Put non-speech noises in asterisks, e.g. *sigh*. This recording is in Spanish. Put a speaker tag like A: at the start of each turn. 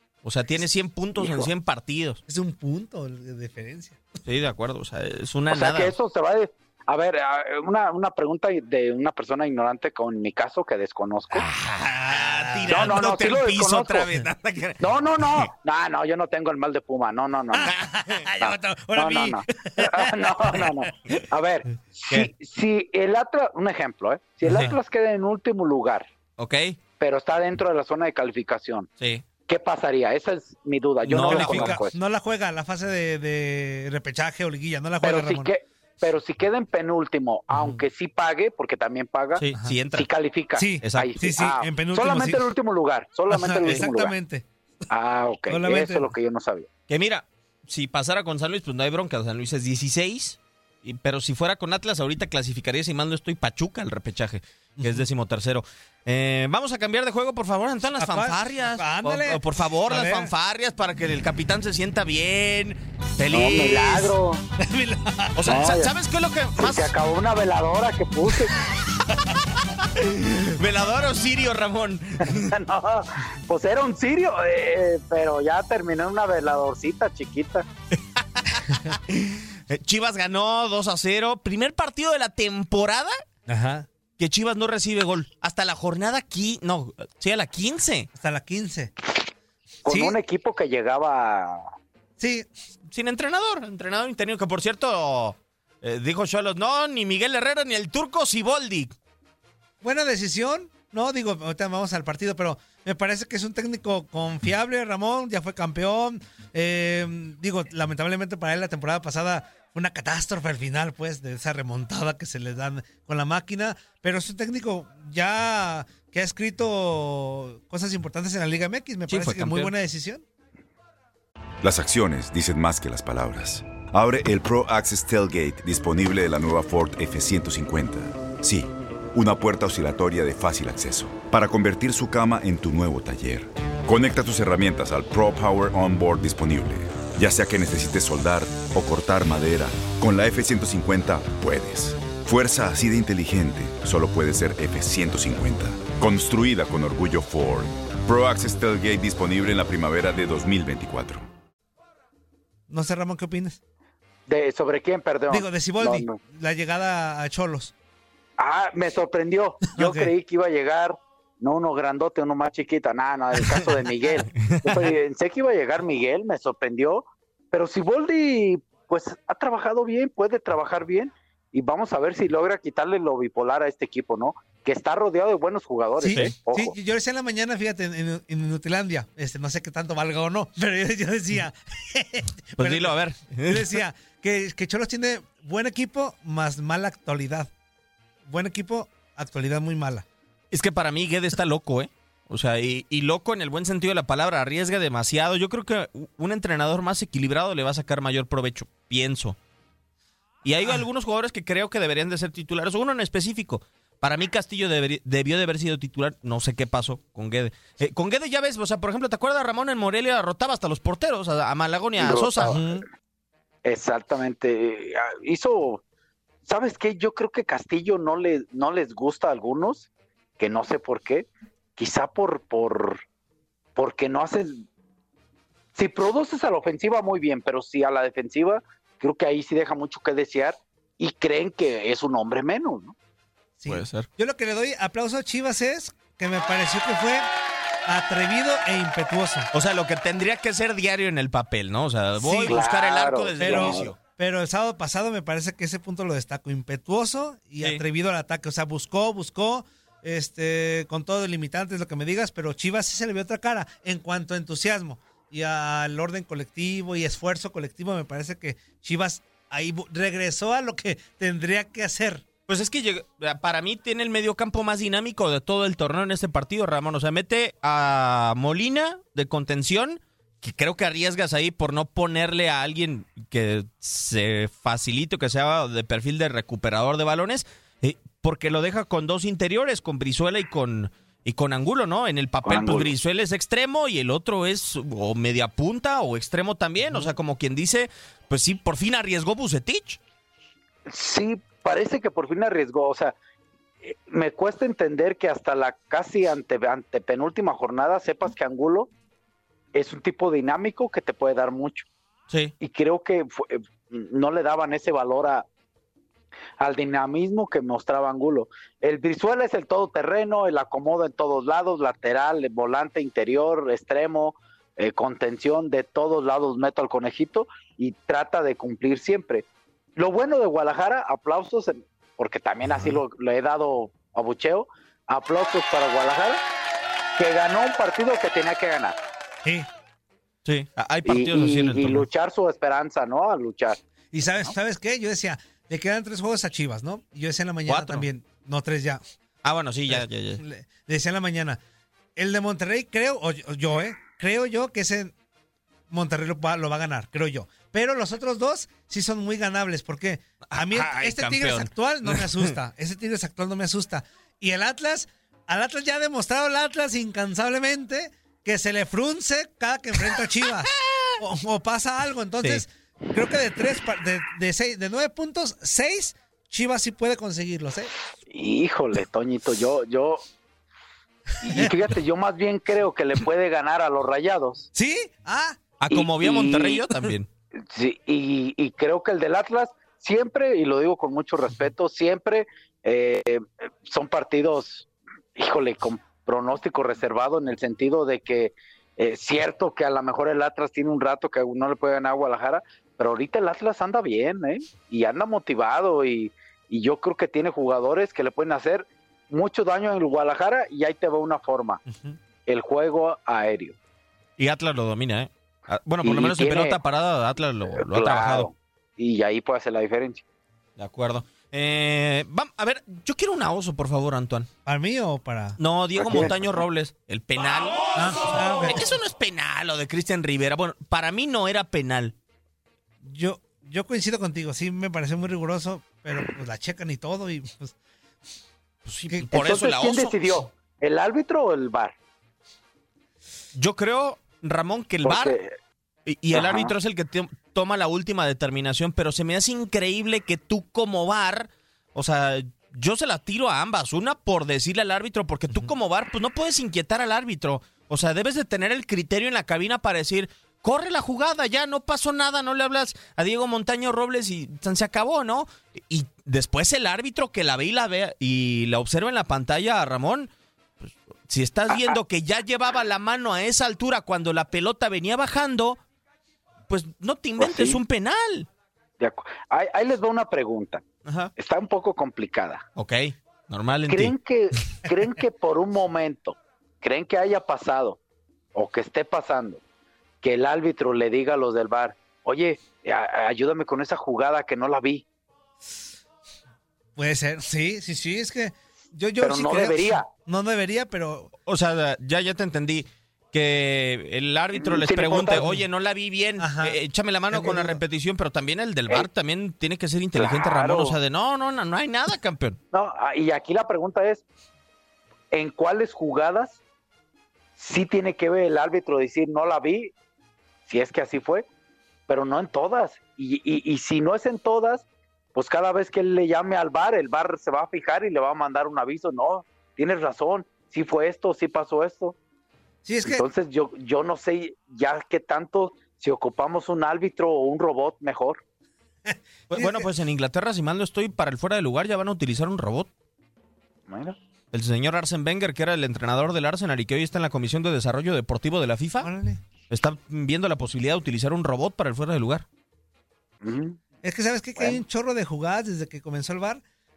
A: O sea, tiene 100 puntos en
B: Hijo.
A: 100 partidos.
C: Es un punto de
A: *laughs*
C: diferencia.
A: Sí, de acuerdo. O sea, es una
B: O sea
A: Ah, nada.
B: que eso se va a... A ver, a- una, una pregunta de una persona ignorante con mi caso que desconozco.
A: Ah,
B: No, no, no,
A: tirándote
B: sí lo
A: al piso
B: desconozco.
A: otra vez. *laughs* Nada que-
B: No, no, no. No, no, yo no tengo el mal de puma. No, no, no. no.
A: Ah,
C: Ya mató. Ahora
B: no,
C: vi.
B: no, *laughs* no. no, no, no. A ver, si, si el Atlas, un ejemplo, ¿eh? si el
A: Ajá.
B: Atlas queda en último lugar,
A: Ok,
B: pero está dentro de la zona de calificación,
A: sí.
B: ¿qué pasaría? Esa es mi duda. Yo
A: No
B: no, lo
A: califica.
B: conozco eso.
C: No la juega la fase de, de repechaje o liguilla, no la juega
B: Pero si,
C: Ramón.
B: que, pero si queda en penúltimo, aunque sí pague, porque también paga,
A: Sí, sí entra.
B: sí califica.
C: Sí,
A: exacto.
C: sí, sí, en penúltimo, sí.
B: Solamente el último lugar. Solamente
C: Ajá,
B: el último lugar.
C: exactamente.
B: Ah, ok.
C: Solamente.
B: Eso es lo que yo no sabía.
A: Que mira, si pasara con San Luis, pues no hay bronca. San Luis es 16. y- pero si fuera con Atlas, ahorita clasificaría, si mal no estoy, Pachuca el repechaje, que es decimotercero. Eh, vamos a cambiar de juego, por favor. Están las
C: ¿A Ah, cuál?
A: fanfarrias.
C: Ándale.
A: O- o por favor,
C: A
A: las
C: ver.
A: fanfarrias para que el capitán se sienta bien,
B: No,
A: feliz. Ah,
B: milagro.
A: O sea,
B: No, ya-
A: ¿sabes qué es lo que
B: Se
A: más
B: te acabó una veladora que puse. *laughs*
A: velador o sirio, Ramón?
B: No, pues era un sirio, eh, pero ya terminó en una veladorcita chiquita.
A: Eh, Chivas ganó 2 a 0. Primer partido de la temporada
C: Ajá.
A: que Chivas no recibe gol. Hasta la jornada aquí, no, sí, a la 15.
C: Hasta la 15.
B: Con
C: Sí.
B: un equipo que llegaba.
C: Sí,
A: Sin entrenador, entrenador interino, que por cierto, eh, dijo Cholos, no, ni Miguel Herrera ni el turco Siboldi.
C: buena decisión. No, digo, ahorita vamos al partido, pero me parece que es un técnico confiable, Ramón, ya fue campeón. Eh, digo, lamentablemente para él la temporada pasada fue una catástrofe al final, pues, de esa remontada que se le dan con la máquina, pero es un técnico ya que ha escrito cosas importantes en la Liga MX, me
A: Sí,
C: parece
A: fue
C: que muy
A: campeón.
C: buena decisión.
D: Las acciones dicen más que las palabras. Abre el Pro Access Tailgate disponible de la nueva Ford F-150. Sí, una puerta oscilatoria de fácil acceso para convertir su cama en tu nuevo taller. Conecta tus herramientas al Pro Power Onboard disponible. Ya sea que necesites soldar o cortar madera, con la F-150 puedes. Fuerza así de inteligente solo puede ser F-150. Construida con orgullo Ford. Pro Access Tailgate disponible en la primavera de 2024.
C: No sé, Ramón, ¿qué opinas?
B: De, ¿Sobre quién, perdón?
C: Digo, de Siboldi,
B: No, no.
C: la llegada a Cholos.
B: Ah, me sorprendió. Yo
C: Ok.
B: creí que iba a llegar, no uno grandote, uno más chiquita. Nada, no, el caso de Miguel. Yo pensé que iba a llegar Miguel, me sorprendió. Pero si Boldi, pues ha trabajado bien, puede trabajar bien. Y vamos a ver si logra quitarle lo bipolar a este equipo, ¿no? Que está rodeado de buenos jugadores.
C: Sí,
B: ¿eh? Ojo.
C: sí, yo decía en la mañana, fíjate, en, en, en Nutilandia, este, no sé qué tanto valga o no, *laughs* pero yo, yo decía,
A: Pues
C: *laughs* Pero-
A: dilo, a *laughs* ver.
C: yo decía que, que Cholos tiene buen equipo más mala actualidad. Buen equipo, actualidad muy mala.
A: Es que para mí Guede está loco, ¿eh? O sea, y, y loco en el buen sentido de la palabra, arriesga demasiado. Yo creo que u- un entrenador más equilibrado le va a sacar mayor provecho, pienso. Y hay algunos jugadores que creo que deberían de ser titulares, uno en específico. Para mí Castillo deberi- debió de haber sido titular, no sé qué pasó con Guede. Eh, con Guede ya ves, o sea, por ejemplo, ¿te acuerdas Ramón en Morelia rotaba hasta los porteros, a, a Malagón y a
B: Rotaba.
A: Sosa?
C: Ujú.
B: Exactamente. eh, ah, Hizo, ¿sabes qué? Yo creo que Castillo no, le, no les gusta a algunos, que no sé por qué. Quizá por, por, porque no haces, si produces a la ofensiva muy bien, pero si a la defensiva, creo que ahí sí deja mucho que desear y creen que es un hombre menos, ¿no?
C: Sí.
A: ser.
C: Yo lo que le doy aplauso a Chivas es que me pareció que fue atrevido e impetuoso.
A: O sea, lo que tendría que ser diario en el papel, ¿no? O sea, voy
C: Sí,
A: a buscar el
B: claro,
A: arco desde el
C: pero-
A: inicio.
C: Pero el sábado pasado me parece que ese punto lo destaco, impetuoso y
A: Sí.
C: atrevido al ataque. O sea, buscó, buscó, este, con todo limitantes, lo que me digas, pero Chivas sí se le vio otra cara en cuanto a entusiasmo y al orden colectivo y esfuerzo colectivo. Me parece que Chivas ahí bu- regresó a lo que tendría que hacer.
A: Pues es que llegó- para mí tiene el mediocampo más dinámico de todo el torneo en este partido, Ramón. O sea, mete a Molina de contención, que creo que arriesgas ahí por no ponerle a alguien que se facilite o que sea de perfil de recuperador de balones, eh, porque lo deja con dos interiores, con Brizuela y con, y con Angulo, ¿no? En el papel, pues
B: Angulo.
A: Brizuela es extremo y el otro es o media punta o extremo también. O sea, como quien dice, pues sí, por fin arriesgó Bucetich.
B: Sí, parece que por fin arriesgó, o sea, eh, me cuesta entender que hasta la casi ante, antepenúltima jornada sepas que Angulo es un tipo dinámico que te puede dar mucho.
A: Sí.
B: Y creo que fue- eh, no le daban ese valor a, al dinamismo que mostraba Angulo. El Brizuela es el todoterreno, el acomodo en todos lados, lateral, volante interior, extremo, eh, contención, de todos lados meto al conejito y trata de cumplir siempre. Lo bueno de Guadalajara, aplausos, en- porque también así lo, le he dado abucheo, aplausos para Guadalajara, que ganó un partido que tenía que ganar
C: Sí.
A: Sí. Ah, Hay
B: y,
A: partidos así en el
B: y- y
A: torneo.
B: luchar su esperanza, ¿no? A luchar.
C: Y sabes, ¿sabes qué? Yo decía, le quedan tres juegos a Chivas, ¿no? Y Yo decía en la mañana
A: Cuatro.
C: también. No, tres ya.
A: Ah, bueno, sí, ya, ya, ya.
B: Este.
C: Le, le decía en la mañana. El de Monterrey, creo, o yo- yo, ¿eh? Creo yo que ese Monterrey lo va, lo va a ganar, creo yo. Pero los otros dos sí son muy ganables, porque a mí
A: Ay,
C: este
A: campeón.
C: Tigres actual no me
A: *laughs*
C: asusta. Ese Tigres actual no me asusta. Y el Atlas, al Atlas ya ha demostrado el Atlas incansablemente que se le frunce cada que enfrenta a Chivas.
A: *laughs*
C: o, o pasa algo. Entonces, creo que de tres, par- de, de, seis, de nueve puntos, seis, Chivas sí puede conseguirlos, ¿eh?
B: Híjole, Toñito, yo, yo. Y y fíjate, yo más bien creo que le puede ganar a los rayados.
C: ¿Sí? Ah,
A: Ah, como vi a
B: Y-
A: Monterrey yo también.
B: Sí, y, y creo que el del Atlas siempre, y lo digo con mucho respeto, siempre eh, son partidos, híjole, con pronóstico reservado en el sentido de que es cierto que a lo mejor el Atlas tiene un rato que no le puede ganar a Guadalajara, pero ahorita el Atlas anda bien, ¿eh? Y anda motivado y, y yo creo que tiene jugadores que le pueden hacer mucho daño en el Guadalajara y ahí te va una forma, el juego aéreo.
A: Y Atlas lo domina, ¿eh? Ah, Bueno, por
B: Y
A: lo menos en
B: tiene-
A: pelota parada Atlas lo, lo ha
B: Claro.
A: trabajado.
B: Y ahí puede hacer la diferencia.
A: De acuerdo. Eh, vam- a ver, yo quiero una oso, por favor, Antoine.
C: ¿para mí o para...?
A: No, Diego
B: ¿A quién? ¡Oh!
A: Montaño Robles. El penal.
C: Ah, ah, ok.
A: Eso no es penal, lo de Cristian Rivera. Bueno, para mí no era penal.
C: Yo, yo coincido contigo, sí me pareció muy riguroso, pero pues la checan y todo y pues...
A: Pues sí,
C: ¿Qué?
A: por eso
B: Entonces,
A: la
B: ¿quién
A: oso.
B: decidió? ¿El árbitro o el VAR?
A: Yo creo, Ramón, que el bar
B: Porque-
A: y, y el
B: Ajá.
A: árbitro es el que te- toma la última determinación, pero se me hace increíble que tú como bar, o sea, yo se la tiro a ambas, una por decirle al árbitro, porque tú como bar, pues no puedes inquietar al árbitro, o sea, debes de tener el criterio en la cabina para decir, corre la jugada, ya no pasó nada, no le hablas a Diego Montaño Robles y tan se acabó, ¿no? Y después el árbitro que la ve y la ve y la observa en la pantalla a Ramón, si estás viendo que ya llevaba la mano a esa altura cuando la pelota venía bajando, pues no te inventes
B: sí.
A: un penal.
B: de acu- ahí, ahí les va una pregunta.
A: Ajá.
B: Está un poco complicada.
A: Ok, normal en ti.
B: ¿Creen
A: *laughs*
B: que, ¿Creen que por un momento, creen que haya pasado o que esté pasando, que el árbitro le diga a los del VAR, oye, a- ayúdame con esa jugada que no la vi?
C: Puede ser, sí, sí, sí, es que yo, yo
B: Pero
C: sí
B: no
C: creo-
B: debería.
C: No debería, pero
A: O sea, ya, ya te entendí. Que el árbitro les
B: Sí, le
A: pregunte,
B: importa.
A: oye, no la vi bien,
C: Ajá.
A: eh, échame la mano
C: Es
A: con la
C: verdad.
A: repetición, pero también el del bar también tiene que ser inteligente,
B: Claro.
A: Ramón. O sea, de no, no, no, no hay nada, campeón.
B: No, ah, y aquí la pregunta es, ¿en cuáles jugadas sí tiene que ver el árbitro decir no la vi, si es que así fue, pero no en todas? Y, y- y si no es en todas, pues cada vez que él le llame al bar, el bar se va a fijar y le va a mandar un aviso, no, tienes razón, sí fue esto, sí pasó esto.
C: sí es que...
B: Entonces yo, yo no sé ya qué tanto si ocupamos un árbitro o un robot mejor.
A: Bu-
C: Sí,
A: Bueno,
C: es que-
A: pues en Inglaterra, si mal no estoy, para el fuera de lugar ya van a utilizar un robot.
B: Mira.
A: El señor Arsen Wenger, que era el entrenador del Arsenal y que hoy está en la Comisión de Desarrollo Deportivo de la FIFA,
C: órale.
A: Está viendo la posibilidad de utilizar un robot para el fuera de lugar.
B: Mm.
C: Es que sabes qué? que hay un chorro de jugadas desde que comenzó el bar